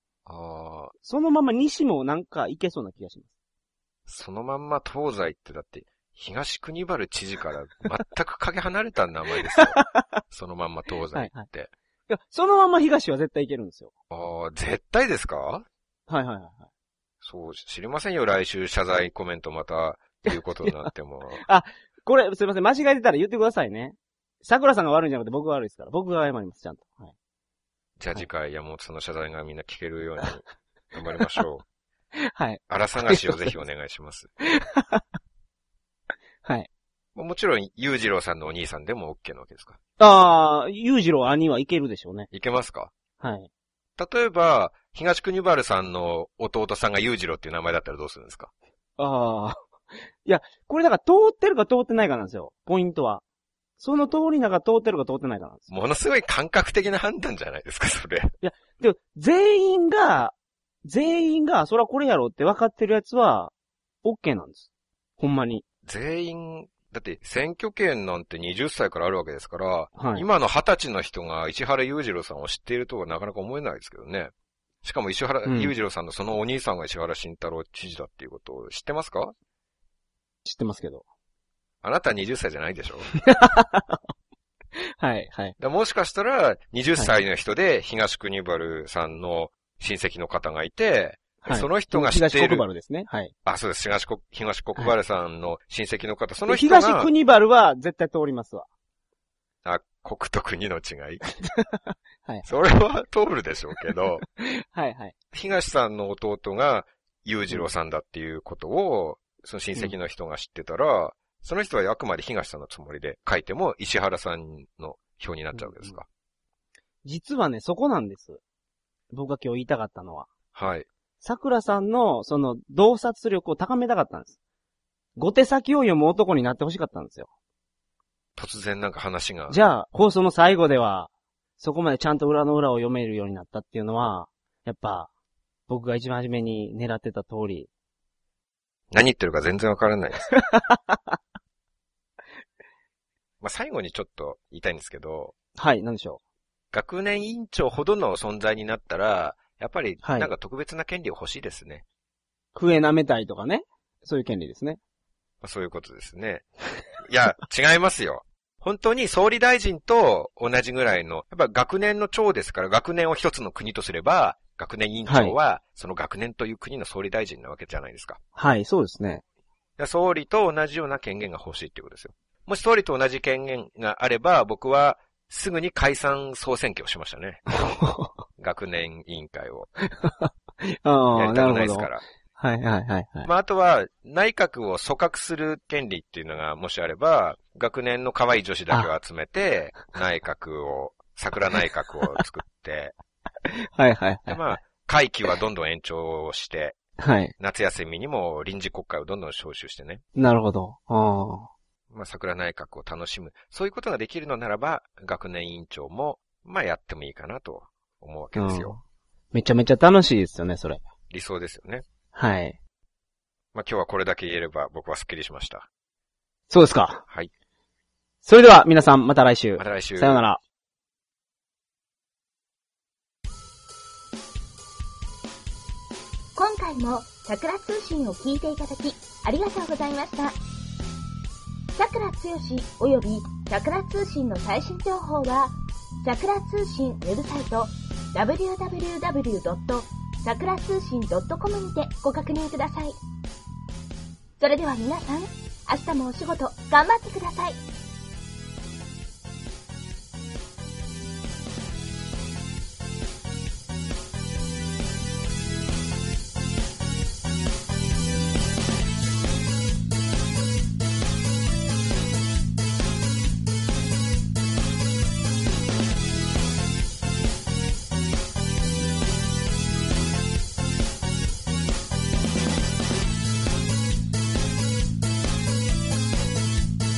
ああ、そのまま西もなんかいけそうな気がします。そのまんま東西ってだって、東国原知事から全くかけ離れた名前 ですよ。そのまんま東西って。いや、そのまま東は絶対いけるんですよ。ああ、絶対ですかはいはいはいはい。そう、知りませんよ。来週謝罪コメントまた、ということになっても。 これ、すいません。間違えてたら言ってくださいね。桜さんが悪いんじゃなくて僕が悪いですから。僕が謝ります、ちゃんと。はい。じゃあ次回山本さんの謝罪がみんな聞けるように頑張りましょう。はい。荒探しをぜひお願いします。はい。もちろん、裕次郎さんのお兄さんでも OK なわけですかあー、裕次郎兄はいけるでしょうね。いけますかはい。例えば、東国原さんの弟さんが裕次郎っていう名前だったらどうするんですかあー。いや、これだから通ってるか通ってないかなんですよ。ポイントは。その通りなんか通ってるか通ってないかなんですよ。ものすごい感覚的な判断じゃないですか、それ。でも、全員が、全員が、そらこれやろって分かってるやつは、OK なんです。ほんまに。全員、だって選挙権なんて20歳からあるわけですから、はい。今の20歳の人が石原裕次郎さんを知っているとはなかなか思えないですけどね。しかも石原うん裕次郎さんのそのお兄さんが石原慎太郎知事だっていうことを知ってます か知ってますけど。あなた20歳じゃないでしょはい、はい。だもしかしたら、20歳の人で東国原さんの親戚の方がいて、はい、その人が知ってい東国る、原ですね。はい。あ、そうです、東国、東国原さんの親戚の方、そので人が、東国原は絶対通りますわ。あ、国と国の違い。 はいそれは通るでしょうけど、はいはい。東さんの弟が裕次郎さんだっていうことを、その親戚の人が知ってたら、その人はあくまで東さんのつもりで書いても、石原さんの票になっちゃうわけですか。実はね、そこなんです。僕が今日言いたかったのは。はい。桜さんの、その、洞察力を高めたかったんです。後手先を読む男になってほしかったんですよ。突然なんか話が。じゃあ、放送の最後では、そこまでちゃんと裏の裏を読めるようになったっていうのは、やっぱ、僕が一番初めに狙ってた通り。何言ってるか全然わからないです。 まあ最後にちょっと言いたいんですけど、はい、なんでしょ学年委員長ほどの存在になったら、やっぱりはいなんか特別な権利を欲しいですね。う。笛舐めたりとかね。そういう権利ですね。まあそういうことですね。いや、 違いますよ。本当に総理大臣と同じぐらいの、やっぱ学年の長ですから、学年を一つの国とすれば、学年委員長は、その学年という国の総理大臣なわけじゃないですか。はい、そうですね。だから総理と同じような権限が欲しいっていうことですよ。もし総理と同じ権限があれば、僕はすぐに解散総選挙をしましたね。学年委員会を。あやあ、りたなくないるですほどか。ら。はいはいはいはい。まあ、あとは、内閣を組閣する権利っていうのが、もしあれば、学年の可愛い女子だけを集めて、内閣を、桜内閣を作 って、はいはいでまあ、会期はどんどん延長して、はい。夏休みにも臨時国会をどんどん招集してね。なるほど。あまあ、桜内閣を楽しむ。そういうことができるのならば、学年委員長も、まあ、やってもいいかなと思うわけあ。ですよ。うんめちゃめちゃ楽しいですよね、それ。理想ですよね。はい。まあ、今日はこれだけ言えれば、僕はスッキリしました。そうですか。はい。それでは、皆さん、また来週ま。た来週。さようなら。今回も桜通信を聞いていただき、ありがとうございました。桜つよし及び桜通信の最新情報は、桜通信ウェブサイト www. 通信 .com にてご確認ください。それでは皆さん、明日もお仕事頑張ってください。